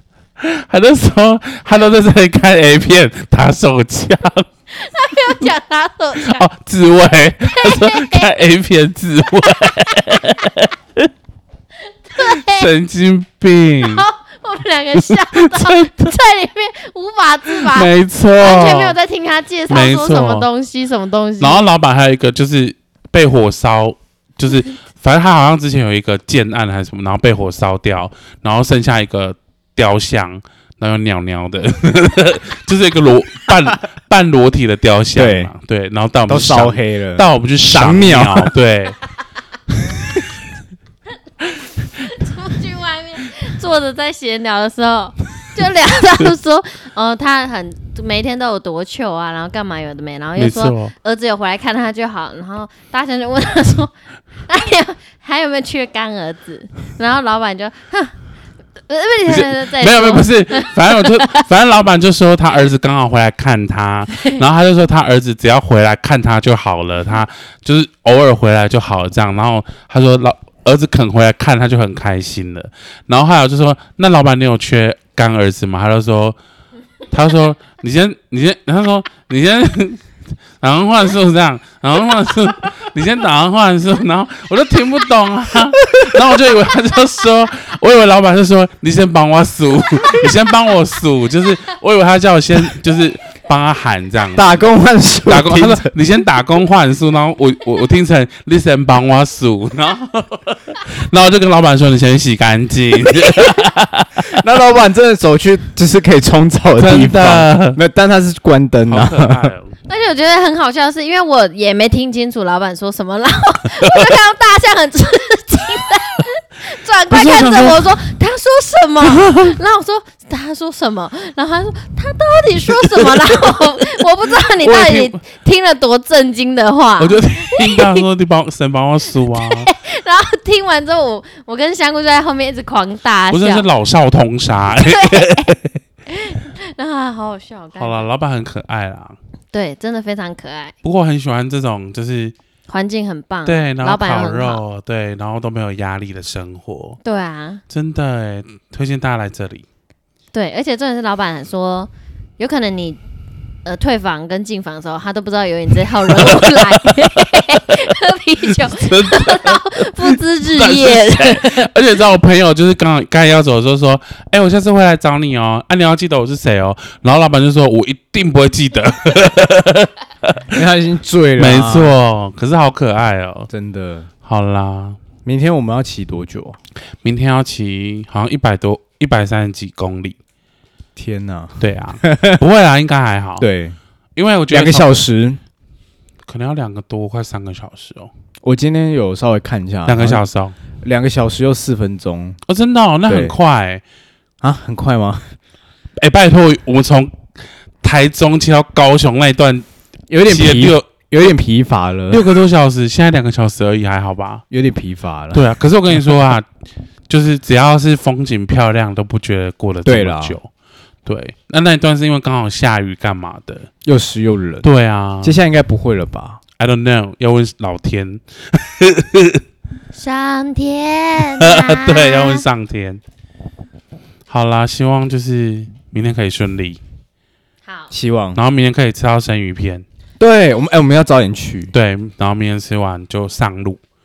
他就说他都在这里看 A 片打手枪他讲他手枪，哦，自慰，他说看 A 片自慰， 神经病，然后我们两个笑到在里面无法自拔，没错，完全没有在听他介绍没说错什么东西什么东西。然后老板还有一个就是被火烧，就是反正他好像之前有一个建案还是什么，然后被火烧掉，然后剩下一个雕像，然后有鸟鸟的， 就是一个裸半半裸体的雕像嘛，对，然后带我们都去烧赏，黑了。带我们去赏赏鸟鸟，对，出去外面坐着在闲聊的时候， 就聊到说， 哦，他很每天都有多糗啊，然后干嘛有的没，然后又没说错，儿子有回来看他就好，然后大神就问他说， 那你有还有没有缺干儿子？然后老板就，哼，呃不不是再再没有没有不说是，反正我 就反正老板就说他儿子刚好回来看他，然后他就说他儿子只要回来看他就好了，他就是偶尔回来就好了这样。然后他说老儿子肯回来看他就很开心了。然后还有就说那老板你有缺干儿子吗？他就说他说你先你先，他说你先。 然后换数这样，然后换数， 你先打完换数，然后我就听不懂啊， 然后我就以为他就说，我以为老板就说你先帮我数， 你先帮我数，就是我以为他叫我先就是帮他喊这样，打工换数，打工，他说你先打工换数，然后我我我听成 listen 帮我数，然后 然后我就跟老板说你先洗干净，那老板真的走去就是可以冲澡的啊地真方，的，没有，但他是关 灯好啊。可爱 哦。而且我觉得很好笑的是，因为我也没听清楚老板说什么，然后我就看到大象很吃惊的转过来看着我说：“他说什么？”然后我说：“他说什么？”然后他说：“他到底说什么？”然后我我不知道你到我也底听了多震惊的话我。就听到说你帮神帮我数啊，然后听完之后，我我跟香菇就在后面一直狂大不是笑是，老少通杀。然后还好好笑。好了，了，老板很可爱啦。对，真的非常可爱，不过我很喜欢这种，就是环境很棒，对，然后嗯老板烤也很好，肉，对，然后都没有压力的生活，对啊。真的欸，推荐大家来这里。 对，而且重点是老板说，有可能你呃退房跟进房的时候，他都不知道有你这号人物来喝啤酒，喝到不知日夜。而且你知道我朋友就是刚刚刚要走的时候说，哎、我下次会来找你哦，啊，你要记得我是谁哦。然后老板就说，我一定不会记得，因为他已经醉了、啊没，错。可是好可爱哦。真的。好啦，明天我们要骑多久啊？明天要骑好像一百多、一百三十几公里。天哪！对啊，不会啊，应该还好。，对，因为我觉得两个从小时。可能要两个多，快三个小时哦，我今天有稍微看一下，两个时，小时哦。两个小时又四分钟哦，真的哦，那很对快欸、啊，很快吗？哎、拜托，我们从台中骑到高雄那一段， 有点骑了疲，六有点疲乏了，六个多小时，现在两个小时而已，还好吧？有点疲乏了。对啊，可是我跟你说啊， 就是只要是风景漂亮，都不觉得过了这对么啦久。对，那那一段是因为刚好下雨干嘛的？又湿又冷。对啊接下来应该不会了吧？ ，I don't know，要问老天，，上天、啊对，要问上天。好啦，希望就是明天可以顺利，嗯好，希望。然后明天可以吃到生鱼片，对我们，哎、我们要早点去。对，然后明天吃完就上路，